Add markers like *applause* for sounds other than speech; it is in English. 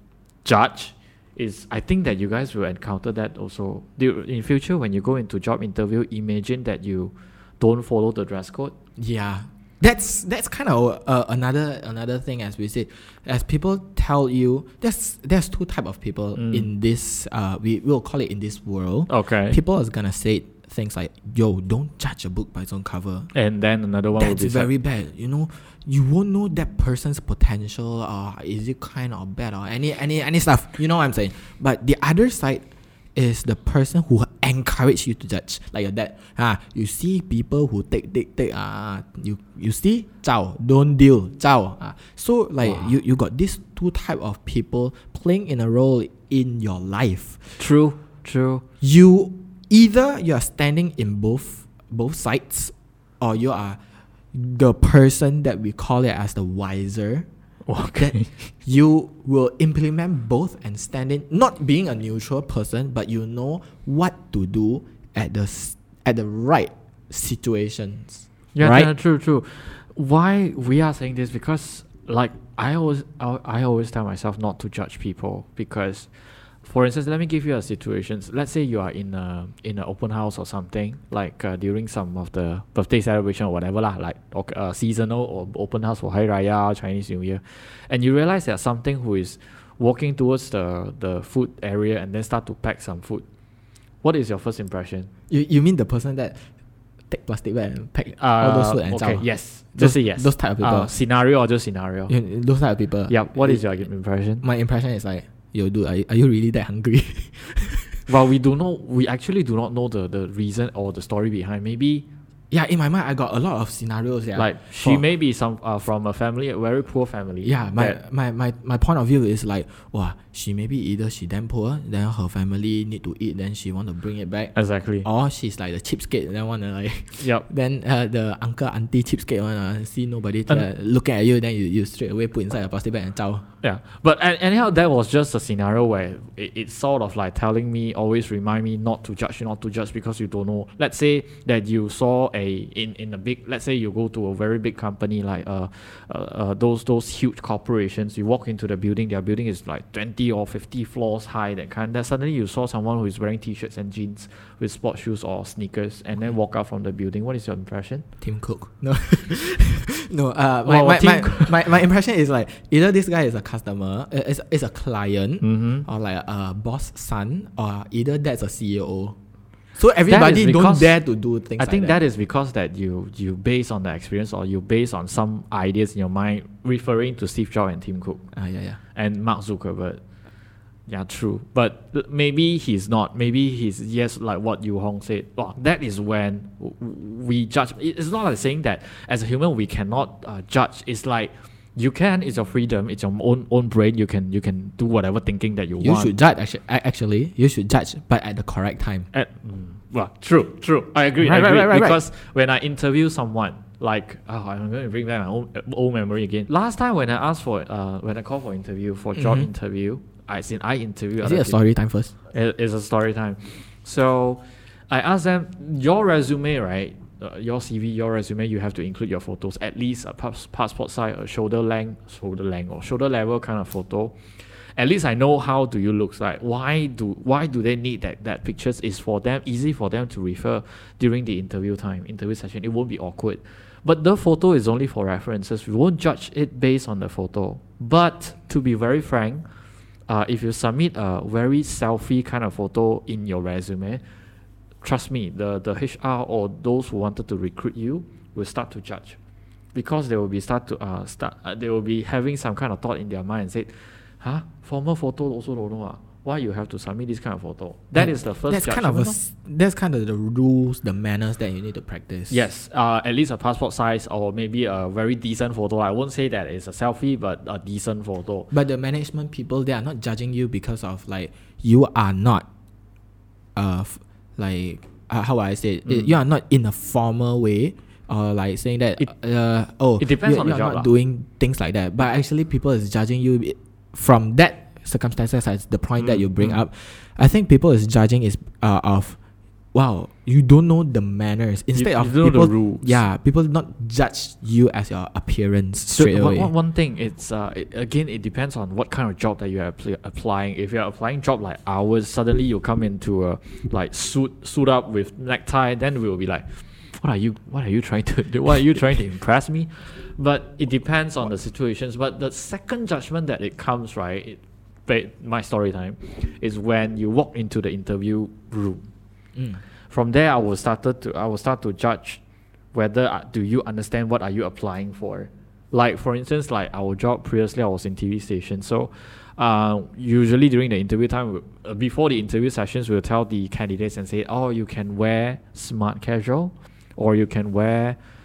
judge is I think that you guys will encounter that also. Do you- In future, when you go into job interview, imagine that you don't follow the dress code. Yeah, that's that's kind of uh, another another thing as we say, as people tell you, there's there's two type of people Mm. in this uh we will call it in this world. Okay. People is gonna say things like, "Yo, don't judge a book by its own cover." and then another one That's will be very bad. You know, you won't know that person's potential or is it kind or bad or any any any stuff. You know what I'm saying? But the other side is the person who encourage you to judge. Like your dad. Ah, you see people who take take take ah you you see Zhao, don't deal, Zhao. Ah. So like Wow. you, you got these two type of people playing in a role in your life true, true. you either you are standing in both both sides or you are the person that we call it as the wiser, Okay. you will implement both and stand in not being a neutral person, but you know what to do at the s- at the right situations. Yeah, right? yeah, true, true. Why we are saying this because like I always I, I always tell myself not to judge people because for instance, let me give you a situation. Let's say you are in a in an open house or something like uh, during some of the birthday celebration or whatever lah, like oc- uh, seasonal or open house for Hari Raya, Chinese New Year, and you realize that something who is walking towards the the food area and then start to pack some food. What is your first impression? You you mean the person that take plastic bag and pack all those food and Uh, okay, zao? yes. Those- Just say yes. those type of people. Uh, scenario or just scenario. Yeah. You- those type of people. What is your impression? My impression is like, yo, dude, are, you- are you really that hungry? *laughs* Well, we do know. We actually do not know the, the reason or the story behind. Maybe yeah, in my mind, I got a lot of scenarios. Yeah, like she for- may be some uh, from a family, a very poor family. Yeah, my, that- my, my, my point of view is like, wow, she maybe either she damn poor, then her family need to eat, then she want to bring it back, exactly. or she's like the cheapskate, then want to like, *laughs* Yep. then uh, the uncle auntie cheapskate want to see nobody And- uh, looking at you, then you, you straight away put inside a plastic bag and chow. Yeah. But an- anyhow, that was just a scenario where it, it's sort of like telling me, always remind me not to judge, not to judge because you don't know. Let's say that you saw a in in a big. Let's say you go to a very big company like uh, uh, uh those those huge corporations. You walk into the building. Their building is like twenty or fifty floors high. That kind. Then suddenly you saw someone who is wearing t-shirts and jeans with sports shoes or sneakers, and then walk out from the building. What is your impression? Tim Cook. *laughs* No, no. Uh, my, Wow, my, Tim my, Cook. my, my impression is like either this guy is a customer, uh, is, is a client, Mm-hmm. or like a boss son, or either that's a CEO. So everybody don't because- dare to do things. I think like that. that is because that you you base on the experience or you base on some ideas in your mind referring to Steve Jobs and Tim Cook Ah, yeah, yeah. and Mark Zuckerberg. Yeah, true. But l- maybe he's not. Maybe he's yes, like what Yu Hong said. Well, that is when w- w- we judge. it- It's not like saying that as a human we cannot uh, judge. It's like you can. It's your freedom. It's your own own brain. You can you can do whatever thinking that you, You want. should judge actually, actually. You should judge, but at the correct time. At, mm, well, true, true. I agree. I Right, right, agree. right, right, right. because when I interview someone, like oh, I'm going to bring back my own uh, old memory again. Last time when I asked for uh, when I called for interview for job Mhm. interview, I seen I interview. Is other it a people. story time first? It- it's a story time. So I asked them your resume, right? Uh, your CV, your resume, you have to include your photos, at least a pas- passport size, a shoulder length, shoulder length or shoulder level kind of photo. At least I know how do you look like. Why do why do they need that that pictures? Is for them easy for them to refer during the interview time, interview session. It won't be awkward. But the photo is only for references. We won't judge it based on the photo. But to be very frank, uh, if you submit a very selfie kind of photo in your resume, trust me, the, the HR or those who wanted to recruit you will start to judge because they will be start to uh, start uh, they will be having some kind of thought in their mind and said, huh, formal photo also don't know ah. Why you have to submit this kind of photo? That is the first. That's kind of a. judgment lor. s- That's kind of the rules, the manners that you need to practice. Yes, uh, at least a passport size or maybe a very decent photo. I won't say that it's a selfie, but a decent photo. But the management people, they are not judging you because of like you are not, uh, f- like uh, how I say it, Mm. you are not in a formal way or like saying that It- uh oh it depends you, on you the are job not lah. doing things like that. But actually, people is judging you i- from that circumstances as the point that Mm, you bring mm. up. I think people is judging is uh, of. Wow, you don't know the manners. Instead you of don't know the people, rules. yeah, people not judge you as your appearance So straight one, away. one, one thing, it's uh, it, again, it depends on what kind of job that you are appli- applying. If you are applying job like ours, suddenly you come into a like suit suit up with necktie, then we will be like, what are you? What are you trying to do? What are you trying to impress me? But it depends on the situations. But the second judgment that it comes right, it, ba- my story time, is when you walk into the interview room Mm. from there I will started to I will start to judge whether uh, do you understand what are you applying for like for instance like our job previously I was in TV station so uh, usually during the interview time we- uh, before the interview sessions we'll tell the candidates and say oh you can wear smart casual or you can wear